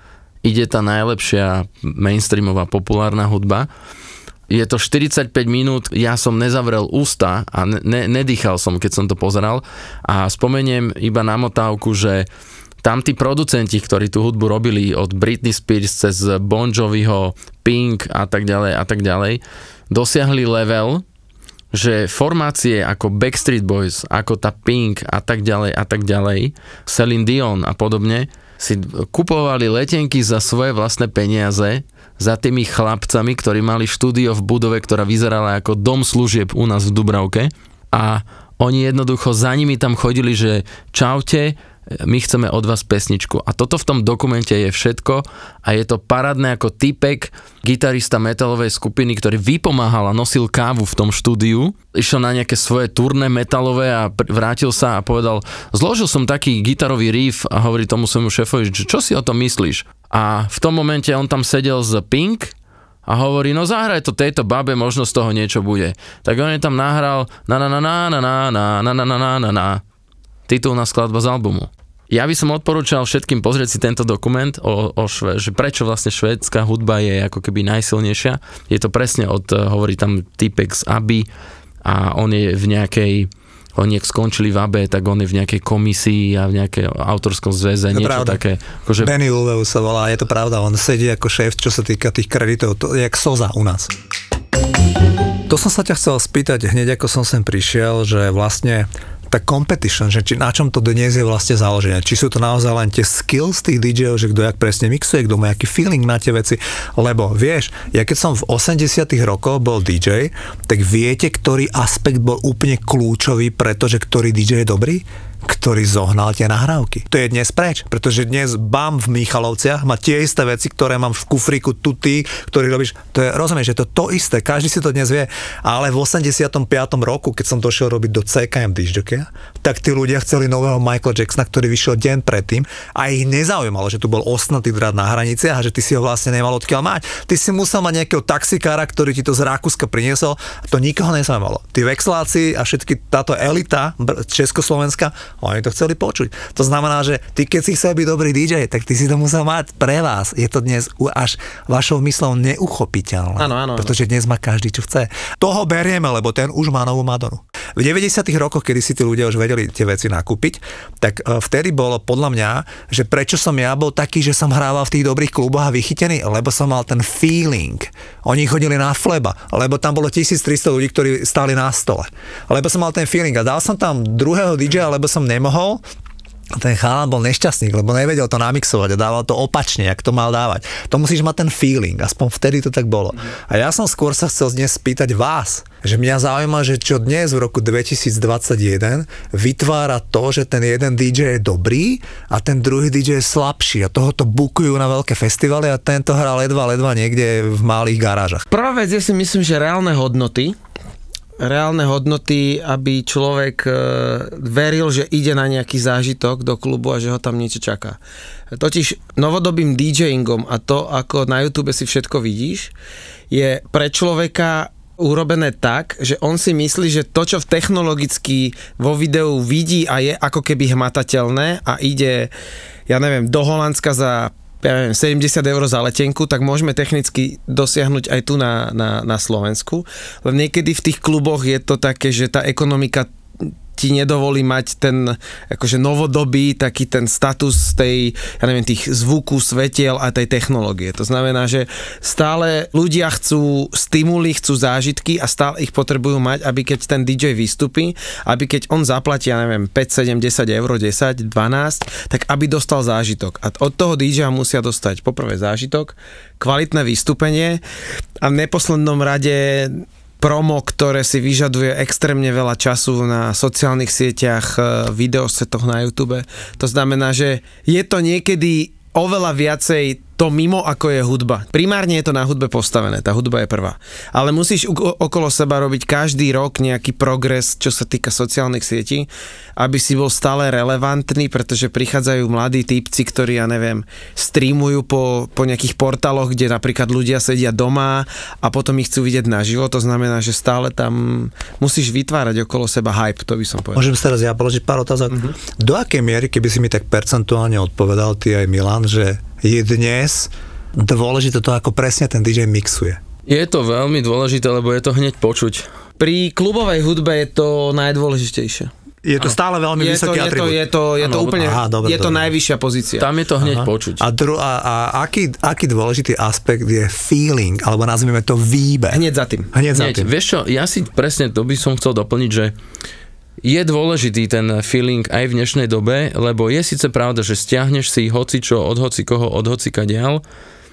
ide tá najlepšia mainstreamová populárna hudba. Je to 45 minút, ja som nezavrel ústa a ne, nedýchal som, keď som to pozeral a spomeniem iba na motávku, že tam tí producenti, ktorí tú hudbu robili od Britney Spears cez Bon Joviho, Pink a tak ďalej a tak ďalej, dosiahli level, že formácie ako Backstreet Boys, ako tá Pink a tak ďalej a tak ďalej, Celine Dion a podobne, si kupovali letenky za svoje vlastné peniaze za tými chlapcami, ktorí mali štúdio v budove, ktorá vyzerala ako dom služieb u nás v Dubravke. A oni jednoducho za nimi tam chodili, že čaute, my chceme od vás pesničku. A toto v tom dokumente je všetko a je to parádne ako typek, gitarista metalovej skupiny, ktorý vypomáhal a nosil kávu v tom štúdiu. Išiel na nejaké svoje turné metalové a vrátil sa a povedal, zložil som taký gitarový riff a hovorí tomu svojmu šéfovi, čo si o tom myslíš? A v tom momente on tam sedel z Pink a hovorí, no zahraj to tejto babe, možno z toho niečo bude. Tak on je tam nahral na na na na na na na na na na na na na titulná skladba z albumu. Ja by som odporúčal všetkým pozrieť si tento dokument o, o šve, že prečo vlastne švédska hudba je ako keby najsilnejšia. Je to presne od, hovorí tam typek z Aby a on je v nejakej oni ak skončili v AB, tak on je v nejakej komisii a v nejakej autorskom zväze, niečo pravda. také. Akože... Benny Ulveu sa volá, je to pravda, on sedí ako šéf, čo sa týka tých kreditov, to je jak Soza u nás. To som sa ťa chcel spýtať hneď, ako som sem prišiel, že vlastne tá competition, že či, na čom to dnes je vlastne založené. Či sú to naozaj len tie skills tých DJov, že kto jak presne mixuje, kto má aký feeling na tie veci. Lebo vieš, ja keď som v 80 rokoch bol DJ, tak viete, ktorý aspekt bol úplne kľúčový, pretože ktorý DJ je dobrý? Ktorý zohnal tie nahrávky. To je dnes preč, pretože dnes BAM v Michalovciach má tie isté veci, ktoré mám v kufriku tuty, ktorý robíš. To je, rozumieš, že to to isté, každý si to dnes vie, ale v 85. roku, keď som došiel robiť do CKM Disjokia, tak tí ľudia chceli nového Michaela Jacksona, ktorý vyšiel deň predtým a ich nezaujímalo, že tu bol osnatý drát na hranici a že ty si ho vlastne nemal odkiaľ mať. Ty si musel mať nejakého taxikára, ktorý ti to z Rakúska priniesol a to nikoho nezaujímalo. Tí vexláci a všetky táto elita Československa oni to chceli počuť. To znamená, že ty keď si chcel byť dobrý DJ, tak ty si to musel mať pre vás. Je to dnes až vašou myslou neuchopiteľné. Áno, áno. Pretože dnes má každý, čo chce. Toho berieme, lebo ten už má novú Madonu. V 90. rokoch, kedy si tí ľudia už vedeli tie veci nakúpiť, tak e, vtedy bolo podľa mňa, že prečo som ja bol taký, že som hrával v tých dobrých kluboch a vychytený, lebo som mal ten feeling. Oni chodili na fleba, lebo tam bolo 1300 ľudí, ktorí stáli na stole. Lebo som mal ten feeling a dal som tam druhého DJ, lebo som nemohol, ten chalan bol nešťastný, lebo nevedel to namixovať a dával to opačne, jak to mal dávať. To musíš mať ten feeling, aspoň vtedy to tak bolo. A ja som skôr sa chcel dnes spýtať vás, že mňa zaujíma, že čo dnes v roku 2021 vytvára to, že ten jeden DJ je dobrý a ten druhý DJ je slabší a tohoto bukujú na veľké festivaly a tento hrá ledva, ledva niekde v malých garážach. Prvá vec, ja si myslím, že reálne hodnoty, reálne hodnoty, aby človek e, veril, že ide na nejaký zážitok do klubu a že ho tam niečo čaká. Totiž novodobým DJingom a to, ako na YouTube si všetko vidíš, je pre človeka urobené tak, že on si myslí, že to, čo technologicky vo videu vidí a je ako keby hmatateľné a ide, ja neviem, do Holandska za ja neviem, 70 eur za letenku, tak môžeme technicky dosiahnuť aj tu na, na, na Slovensku. Len niekedy v tých kluboch je to také, že tá ekonomika ti nedovolí mať ten akože novodobý taký ten status tej, ja neviem, tých zvuku, svetiel a tej technológie. To znamená, že stále ľudia chcú stimuly, chcú zážitky a stále ich potrebujú mať, aby keď ten DJ vystupí, aby keď on zaplatí, ja neviem, 5, 7, 10 eur, 10, 12, tak aby dostal zážitok. A od toho DJ musia dostať poprvé zážitok, kvalitné vystúpenie a v neposlednom rade promo, ktoré si vyžaduje extrémne veľa času na sociálnych sieťach, e, videosetoch na YouTube. To znamená, že je to niekedy oveľa viacej to mimo ako je hudba. Primárne je to na hudbe postavené, tá hudba je prvá. Ale musíš okolo seba robiť každý rok nejaký progres, čo sa týka sociálnych sietí, aby si bol stále relevantný, pretože prichádzajú mladí typci, ktorí, ja neviem, streamujú po, po nejakých portáloch, kde napríklad ľudia sedia doma a potom ich chcú vidieť naživo, to znamená, že stále tam musíš vytvárať okolo seba hype, to by som povedal. Môžem sa teraz ja položiť pár otázok. Mm-hmm. Do akej miery, keby si mi tak percentuálne odpovedal ty aj Milan, že je dnes dôležité to, ako presne ten DJ mixuje. Je to veľmi dôležité, lebo je to hneď počuť. Pri klubovej hudbe je to najdôležitejšie. Je to stále veľmi Je to, vysoký je to, atribút. je to, je to Áno, úplne, aha, dobre, je to najvyššia pozícia. Tam je to hneď počuť. A, dru, a, a aký, aký dôležitý aspekt je feeling, alebo nazvime to výber. Hneď za tým. Hneď za Hneď, tým. vieš čo, ja si presne to by som chcel doplniť, že je dôležitý ten feeling aj v dnešnej dobe, lebo je síce pravda, že stiahneš si hoci čo od hoci koho, od hoci dial,